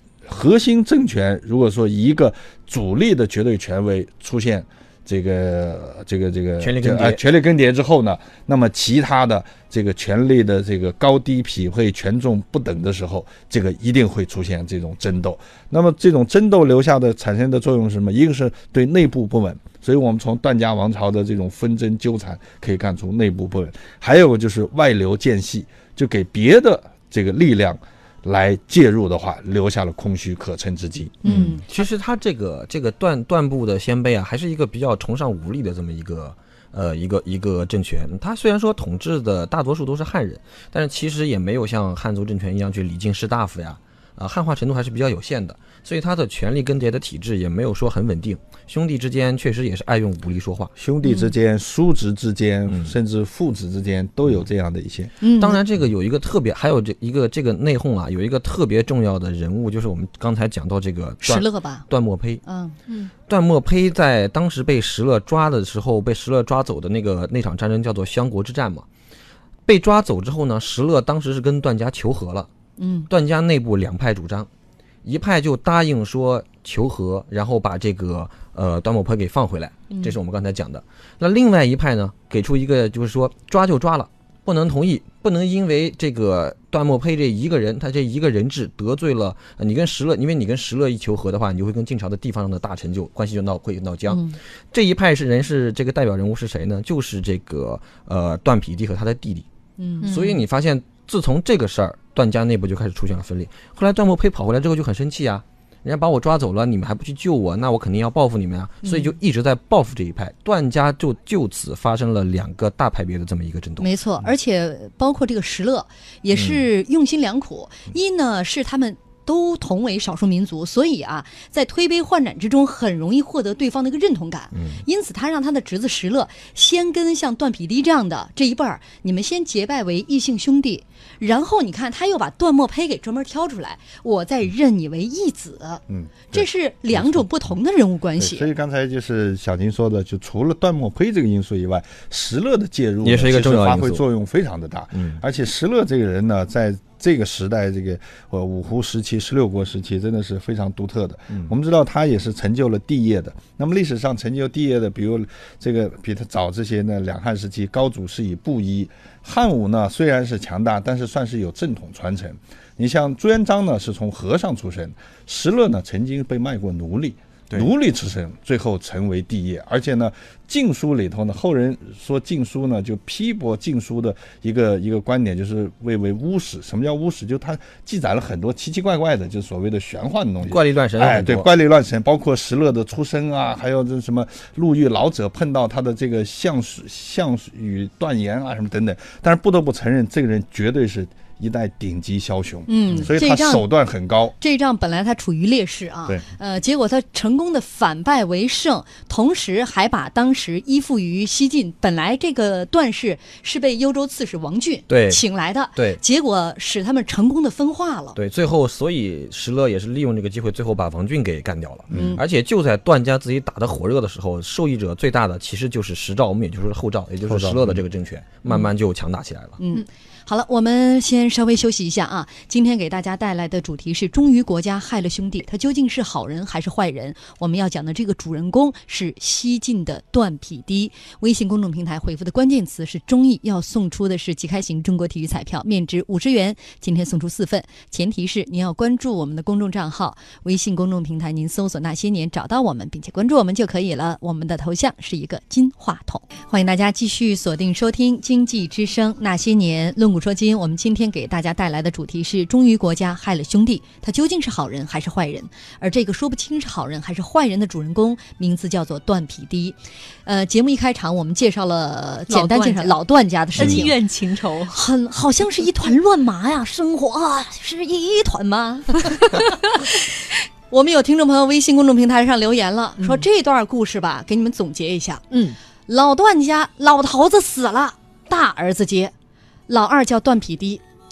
核心政权如果说一个主力的绝对权威出现，这个这个这个权力更迭呃权力更迭之后呢，那么其他的这个权力的这个高低匹配、权重不等的时候，这个一定会出现这种争斗。那么这种争斗留下的产生的作用是什么？一个是对内部不稳，所以我们从段家王朝的这种纷争纠缠可以看出内部不稳；还有就是外流间隙，就给别的这个力量来介入的话，留下了空虚可乘之机。嗯，其实他这个这个段段部的鲜卑啊，还是一个比较崇尚武力的这么一个呃一个一个政权。他虽然说统治的大多数都是汉人，但是其实也没有像汉族政权一样去礼敬士大夫呀，啊、汉化程度还是比较有限的，所以他的权力更迭的体制也没有说很稳定。兄弟之间确实也是爱用武力说话。兄弟之间、叔侄之间，嗯甚至父子之间都有这样的一些。嗯，当然，这个有一个特别，还有这一个这个内讧啊，有一个特别重要的人物，就是我们刚才讲到这个石段勒吧，段墨胚。嗯段墨胚在当时被石勒抓的时候，被石勒抓走的那个那场战争叫做襄国之战嘛。被抓走之后呢，石勒当时是跟段家求和了。嗯段家内部两派主张，一派就答应说求和，然后把这个呃段墨胚给放回来，这是我们刚才讲的。那另外一派呢，给出一个就是说抓就抓了，不能同意，不能因为这个段墨胚这一个人，他这一个人质得罪了呃你跟石勒，因为你跟石勒一求和的话，你就会跟晋朝的地方上的大臣就关系就闹会闹僵。嗯这一派是人是这个代表人物是谁呢？就是这个呃段匹敌和他的弟弟。嗯所以你发现，自从这个事儿，段家内部就开始出现了分裂。后来段墨佩跑回来之后就很生气啊，人家把我抓走了，你们还不去救我，那我肯定要报复你们啊！所以就一直在报复这一派。段家就就此发生了两个大派别的这么一个争斗。没错，而且包括这个石勒也是用心良苦。一呢是他们都同为少数民族，所以啊，在推杯换盏之中很容易获得对方的一个认同感。嗯因此，他让他的侄子石勒先跟像段匹敌这样的这一辈儿，你们先结拜为异姓兄弟，然后你看他又把段墨胚给专门挑出来，我再认你为义子。嗯，这是两种不同的人物关系。所以刚才就是小金说的，就除了段墨胚这个因素以外，石勒的介入也是一个重要因素发挥作用非常的大。嗯而且石勒这个人呢，在这个时代，这个呃五胡时期、十六国时期，真的是非常独特的。嗯我们知道他也是成就了帝业的。那么历史上成就帝业的，比如这个比他早这些呢，两汉时期高祖是以布衣，汉武呢虽然是强大，但是算是有正统传承。你像朱元璋呢，是从和尚出身，石勒呢曾经被卖过奴隶。对奴隶出身，最后成为帝业，而且呢，《晋书》里头呢，后人说《晋书》呢就批驳《晋书》的一个一个观点，就是谓为巫史。什么叫巫史？就它记载了很多奇奇怪怪的，就是所谓的玄幻的东西。怪力乱神哎，对，怪力乱神，包括石勒的出身啊，还有这什么路遇老者碰到他的这个项羽项羽断言啊，什么等等。但是不得不承认，这个人绝对是一代顶级枭雄。嗯所以这仗他手段很高。这一仗本来他处于劣势啊，对，呃，结果他成功的反败为胜，同时还把当时依附于西晋，本来这个段氏是被幽州刺史王浚对请来的，对结果使他们成功的分化了。对，最后所以石勒也是利用这个机会，最后把王浚给干掉了。嗯而且就在段家自己打得火热的时候，受益者最大的其实就是石赵，我们也就是后赵，也就是石勒的这个政权，慢慢就强大起来了。嗯，好了，我们先稍微休息一下啊。今天给大家带来的主题是忠于国家，害了兄弟，他究竟是好人还是坏人？我们要讲的这个主人公是西晋的段匹敌。微信公众平台回复的关键词是“忠义”，要送出的是即开型中国体育彩票，面值五十元，今天送出四份，前提是您要关注我们的公众账号，微信公众平台您搜索“那些年”找到我们，并且关注我们就可以了。我们的头像是一个金话筒，欢迎大家继续锁定收听《经济之声那些年》，论古说今。我们今天给大家带来的主题是忠于国家，害了兄弟，他究竟是好人还是坏人？而这个说不清是好人还是坏人的主人公，名字叫做段匹敌。呃，节目一开场我们介绍了，简单介绍老段家的事情。恩怨情仇，很好像是一团乱麻呀，生活啊是一团麻。我们有听众朋友微信公众平台上留言了，说这段故事吧，给你们总结一下。嗯，老段家老头子死了，大儿子接，老二叫段匹敌，